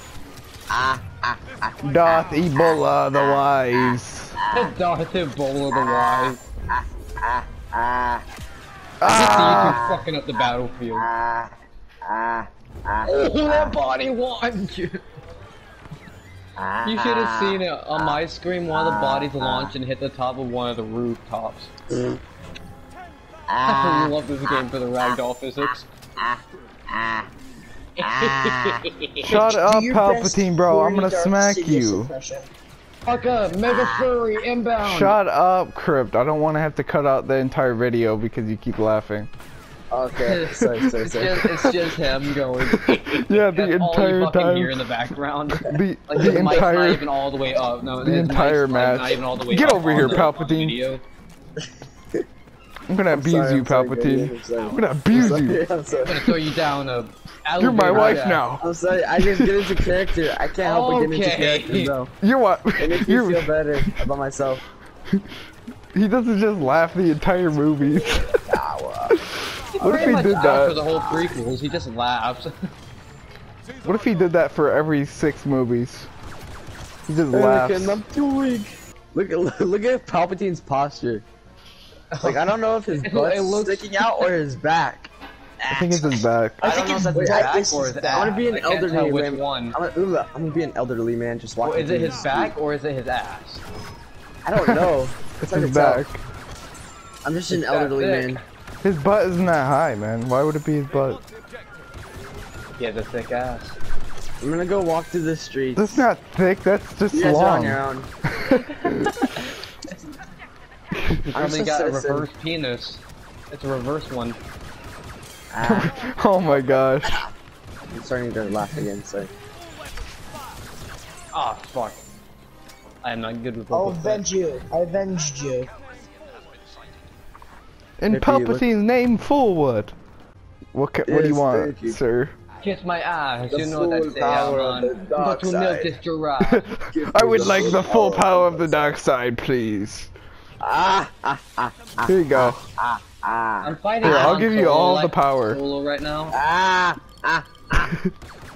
Darth Ebola the Wise. Darth Ebola the Wise. Ah. I see Ah! you two fucking up the battlefield. Ah. Ah. Ah. Oh, that body won! You should have seen it on my screen. One of the bodies launched and hit the top of one of the rooftops. I love this game for the ragdoll physics. Shut up, Do your best Palpatine, bro. I'm gonna smack you. impression. Fuck up, Mega Furry inbound. Shut up, Crypt. I don't want to have to cut out the entire video because you keep laughing. Okay, sorry, sorry, It's just, it's just him going. Yeah, the That's all you entire fucking hear time. in the background. The, Like the his mic's not entire. even all the way up. No, the entire like, match. Not even all the way Get up over here, the- on the Palpatine. Video. I'm gonna abuse sorry, you, I'm sorry, Palpatine. Gideon, I'm sorry. I'm gonna abuse you. I'm sorry. I'm gonna throw you down a. You're my wife shaft. now. I'm sorry, I just get into character. I can't help but get into character, though. You're what? It makes me You're, feel better about myself. he doesn't just laugh the entire movie. what if he did that For the whole prequels, he just laughs. What if he did that for every six movies? He just laughs. Anakin, I'm too weak. Look at look at Palpatine's posture. Like I don't know if his It butt's looks- sticking out or his back. I think it's his back. I, think don't know if his that's his back back is or his his back. ass. I wanna be an I can't elderly tell which man. one. I'm, gonna, I'm gonna be an elderly man just Well, walking. is it his the back or is it his ass? I don't know. It's hard his to tell. back. I'm just an It's that elderly thick. man. His butt isn't that high, man. Why would it be his butt? He has a thick ass. I'm gonna go walk through the streets. That's not thick. That's just you guys are on long. your own. He's probably just got a reverse penis. It's a reverse one. Ah, Oh my gosh. I'm starting to laugh again. Sorry. Ah, fuck. I am not good with I'll Boba Fett. avenge you. I avenged you. In Maybe you look- Palpatine's name, forward! What ca- what do you want, you. sir? Kiss my ass. The you know what I full say, power of Amon. the dark to milk side. this. I would like the full power of the dark side, please. Ah, ah, ah, ah, Here you go. ah, ah, I'm fighting Here, I'll give you all the power. Solo right now. ah, ah.